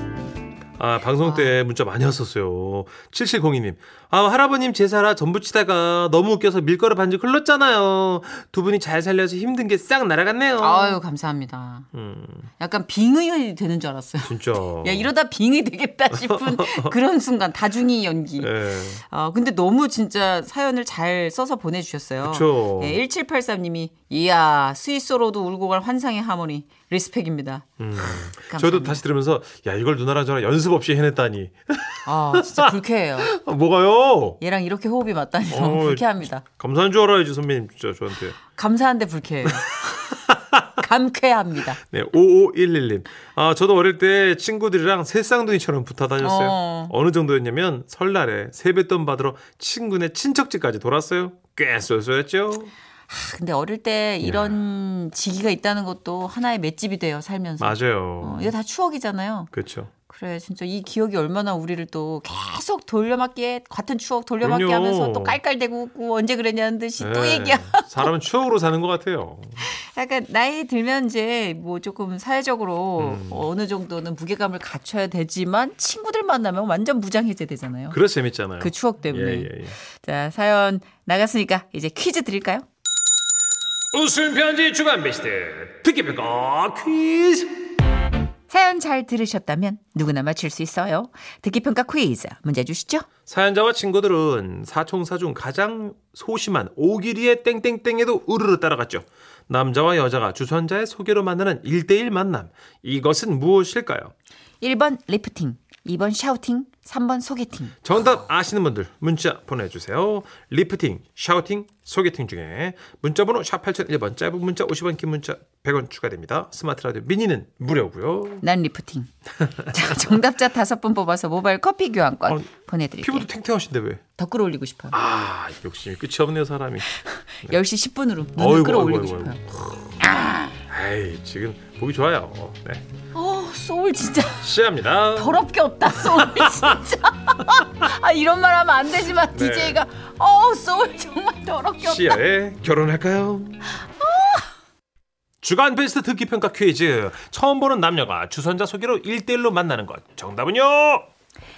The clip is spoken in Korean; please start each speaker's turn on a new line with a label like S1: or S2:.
S1: 아, 방송 때 문자 많이 왔었어요. 7702님. 아, 할아버님 제사라 전부 치다가 너무 웃겨서 밀가루 반죽 흘렀잖아요. 두 분이 잘 살려서 힘든 게 싹 날아갔네요.
S2: 아유, 감사합니다.
S1: 어. 음,
S2: 약간 빙의 되는 줄 알았어요.
S1: 진짜.
S2: 야, 이러다 빙의 되겠다 싶은 그런 순간 다중이 연기.
S1: 예.
S2: 아, 근데 너무 진짜 사연을 잘 써서 보내주셨어요.
S1: 그쵸.
S2: 예, 1783님이, 이야, 스위스로도 울고 갈 환상의 하모니. 리스펙입니다. 감사합니다.
S1: 음. 저도 다시 들으면서 야, 이걸 누나랑 저랑 연습 없이 해냈다니.
S2: 아, 진짜 불쾌해요.
S1: 아, 뭐가요?
S2: 얘랑 이렇게 호흡이 맞다니 너무
S1: 어이.
S2: 불쾌합니다.
S1: 감사한 줄 알아야지 선배님 진짜 저한테.
S2: 감사한데 불쾌해요. 감쾌합니다.
S1: 네, 5511님. 아, 저도 어릴 때 친구들이랑 새쌍둥이처럼 붙어 다녔어요.
S2: 어.
S1: 어. 느 정도였냐면 설날에 세뱃돈 받으러 친구네 친척집까지 돌았어요. 꽤 쏠쏠했죠.
S2: 아, 근데 어릴 때
S1: 예.
S2: 이런 직위가 있다는 것도 하나의 맷집이 돼요, 살면서.
S1: 맞아요.
S2: 어, 이거 다 추억이잖아요.
S1: 그렇죠.
S2: 그래, 진짜 이 기억이 얼마나 우리를 또 계속 돌려막기에, 같은 추억 돌려막기
S1: 그럼요.
S2: 하면서 또 깔깔대고 웃고 언제 그랬냐는 듯이 또
S1: 예,
S2: 얘기야.
S1: 사람은 추억으로 사는 것 같아요.
S2: 약간 나이 들면 이제 뭐 조금 사회적으로
S1: 음.
S2: 어느 정도는 무게감을 갖춰야 되지만 친구들 만나면 완전 무장해제 되잖아요. 그,
S1: 그래서 재밌잖아요.
S2: 추억 때문에.
S1: 예, 예, 예.
S2: 자, 사연 나갔으니까 이제 퀴즈 드릴까요?
S1: 웃음 편지 주간 베스트 특기 평가 퀴즈.
S2: 사연 잘 들으셨다면 누구나 맞힐 수 있어요. 듣기평가 퀴즈 문제 주시죠.
S1: 사연자와 친구들은 사총사 중 가장 소심한 오기리의 땡땡땡에도 우르르 따라갔죠. 남자와 여자가 주선자의 소개로 만나는 1대1 만남. 이것은 무엇일까요?
S2: 1번 리프팅, 2번 샤우팅, 3번 소개팅.
S1: 정답 아시는 분들 문자 보내주세요. 리프팅, 샤우팅, 소개팅 중에 문자번호 샵 8001번 짧은 문자 50원 긴 문자 100원 추가됩니다. 스마트 라디오 미니는 무료고요.
S2: 난 리프팅. 자, 정답자 다섯 분 뽑아서 모바일 커피 교환권
S1: 어,
S2: 보내드릴게요.
S1: 피부도 탱탱하신데 왜?
S2: 더 끌어올리고 싶어요.
S1: 아 욕심이 끝이 없네요 사람이.
S2: 10시 10분으로 눈을
S1: 어이구,
S2: 끌어올리고
S1: 어이구,
S2: 싶어요.
S1: 어이구. 에이 지금 보기 좋아요. 네.
S2: 어, 소울 진짜
S1: 시작합니다.
S2: 더럽게 없다. 소울 진짜. 아, 이런 말 하면 안 되지만
S1: 네.
S2: DJ가 어, 소울 정말 더럽게 없다.
S1: 시야에 결혼할까요? 주간 베스트 듣기 평가 퀴즈. 처음 보는 남녀가 주선자 소개로 1대1로 만나는 것. 정답은요?